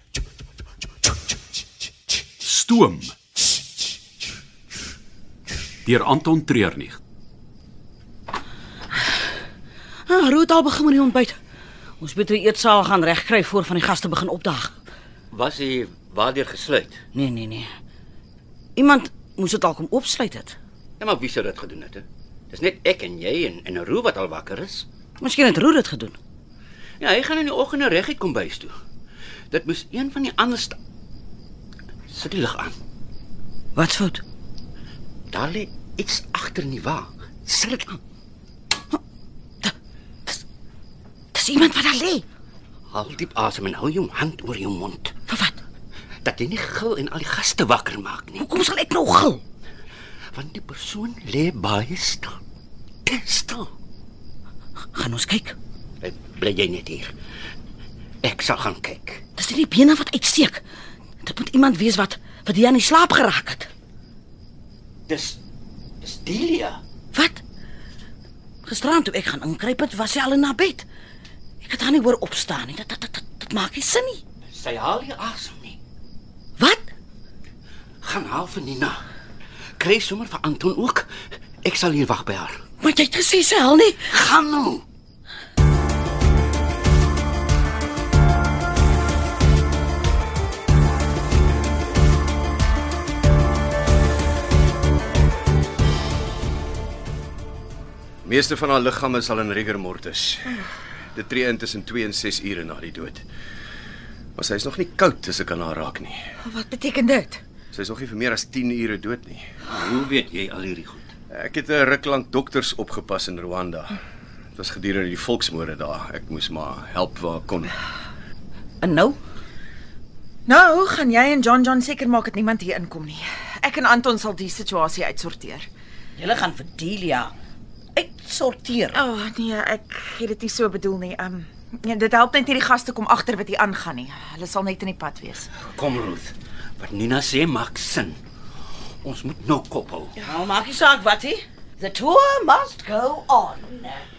Stoom. Deur Anton Treurnig. Ah, Roet al begin met die ontbyt. Ons moet die eetsaal gaan regkry voor van die gaste begin opdaag. Was hy waardeur gesluit? Nee, nee, nee. Iemand moes dit al kom oopsluit het. Ja, maar wie sou dit gedoen het? He? Dis net ek en jy en en Roo wat al wakker is. Miskien het Roet dit gedoen. Ja, hy gaan in die oggend reguit kom bys toe. Dit moes een van die ander sta- sit die lig aan. Wat fout? Daar lê iets agter in die wa. Sit dit aan. Dis iemand wat daar lê. Haal diep asem en hou jou hand oor jou mond Vir wat? dat jy nie gil en al die gaste wakker maak nie, Hoekom sal ek nou gil? want die persoon lê baie stil. Te stil. Gaan ons kyk. Hey, Bly jy net hier. Ek sal gaan kyk. Dis nie die bene wat uitsteek. Dit moet iemand wees wat wat hier aan die slaap geraak het. Dis dis Delia. Wat? Gisterand toe ek gaan inkruip het, was sy al in haar bed. Ek het haar nie hoor opstaan nie. Dit dit dit, dit maak nie sin nie. Sy haal nie asem nie. Wat? Gaan haal vir Nina. Kry sommer vir Anton ook. Ek sal hier wag by haar. Maar jy het gesê sy hel nie. Gaan nou. Meeste van haar liggame is al in rigor mortis. Dit tree in tussen 2 en 6 ure na die dood. Maar sy is nog nie koud as ek aan haar raak nie. Wat beteken dit? Sy is nog nie vir meer as 10 ure dood nie. Hoe weet jy al hierdie goed? Ek het 'n ruk lank dokters opgepas in Rwanda. Dit was gedurende die volksmoorde daar. Ek moes maar help waar ek kon. En nou? Nou gaan jy en John John seker maak dat niemand hier inkom nie. Ek en Anton sal die situasie uitsorteer. Julle gaan vir Delia uitsorteer. O oh, nee, ek het dit nie so bedoel nie. Um ja, dit help net hierdie gaste kom agter wat hier aangaan nie. Hulle sal net in die pad wees. Kom Ruth. Wat Nina sê maak sin. Ons moet nou koppel. Nou maak nie saak wat hy. The tour must go on.